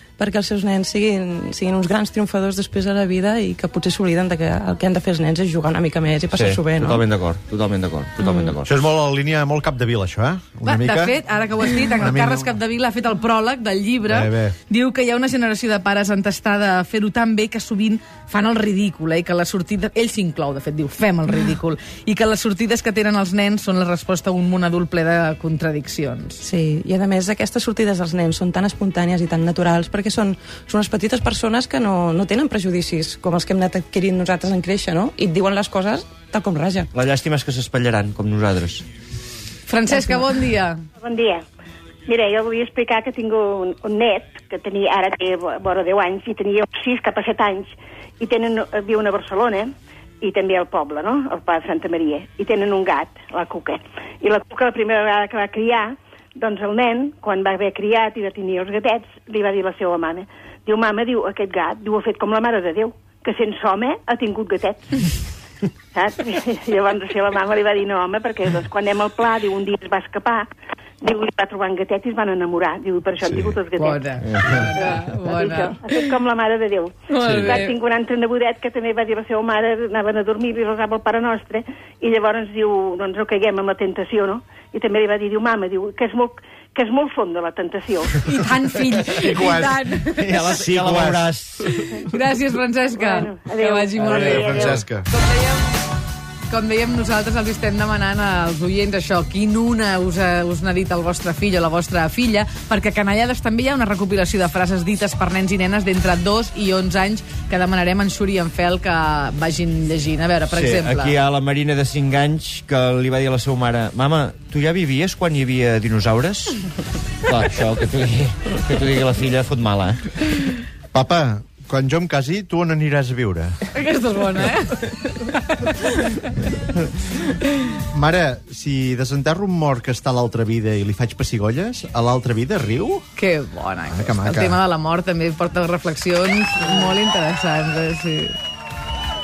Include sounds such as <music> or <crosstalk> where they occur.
perquè els seus nens siguin, siguin uns grans triomfadors després de la vida i que potser s'obliden de que el que han de fer els nens és jugar una mica més i passar-s'ho bé, no? Totalment d'acord, totalment d'acord, totalment d'acord. Això és molt a la línia, molt cap de vila, això, eh? Va, de fet, ara que ho has dit, Una el mica- Carles Capdevila ha fet el pròleg del llibre. Bé, bé. Diu que hi ha una generació de pares entestada a fer-ho tan bé que sovint fan el ridícul, eh? i que la sortida... Ell s'inclou, de fet, diu, fem el ridícul. I que les sortides que tenen els nens són la resposta a un món adult ple de contradiccions. Sí, i a més aquestes sortides dels nens són tan espontànies i tan naturals perquè són, són unes petites persones que no, no tenen prejudicis com els que hem anat adquirint nosaltres en créixer, no? I et diuen les coses tal com raja. La llàstima és que s'espatllaran, com nosaltres. Francesca, bon dia. Bon dia. Mira, jo vull explicar que tinc un, un net que tenia, ara té vo- vora 10 anys i tenia 6 cap a 7 anys i tenen, viuen a Barcelona i també al poble, no?, al Pla de Santa Maria. I tenen un gat, la Cuca. I la Cuca, la primera vegada que va criar, doncs el nen, quan va haver criat i va tenir els gatets, li va dir la seva mama, diu, mama, diu, aquest gat, diu, ha fet com la Mare de Déu, que sense home ha tingut gatets. saps? <laughs> I llavors així la mama li va dir, no, home, perquè doncs, quan anem al pla, diu, un dia es va escapar, diu, li va trobar un gatet i es van enamorar, diu, i per això sí. han tingut els gatets. Bona, bona, bona. Ha fet com la mare de Déu. Molt I clar, bé. tinc un altre nebodet que també va dir a la seva mare, anaven a dormir, li resava el Pare Nostre, i llavors diu, doncs no caiguem amb la tentació, no? I també li va dir, diu, mama, diu, que és molt, que és molt fonda la tentació. I tant, fill, i quan? tant. <laughs> Ja la, sí, ja la veuràs. Gràcies, Francesca. Bueno, adéu. que vagi molt Adéu, bé. Eh, Francesca. Com dèiem, com dèiem, nosaltres els estem demanant als oients això, quin una us ha, us n'ha dit el vostre fill o la vostra filla, perquè a Canallades també hi ha una recopilació de frases dites per nens i nenes d'entre 2 i 11 anys que demanarem en Xuri i en Fel que vagin llegint. A veure, per sí, exemple... Aquí hi ha la Marina de 5 anys que li va dir a la seva mare Mama, tu ja vivies quan hi havia <laughs> dinosaures? Clar, això que t'ho digui, que t'ho digui la filla fot mala, eh? Papa, quan jo em casi, tu on aniràs a viure? Aquesta és bona, eh? Mare, si desenterro un mort que està a l'altra vida i li faig pessigolles, a l'altra vida riu? Que bona. Maca, aquesta. El maca. tema de la mort també porta reflexions molt interessants. Eh? Sí.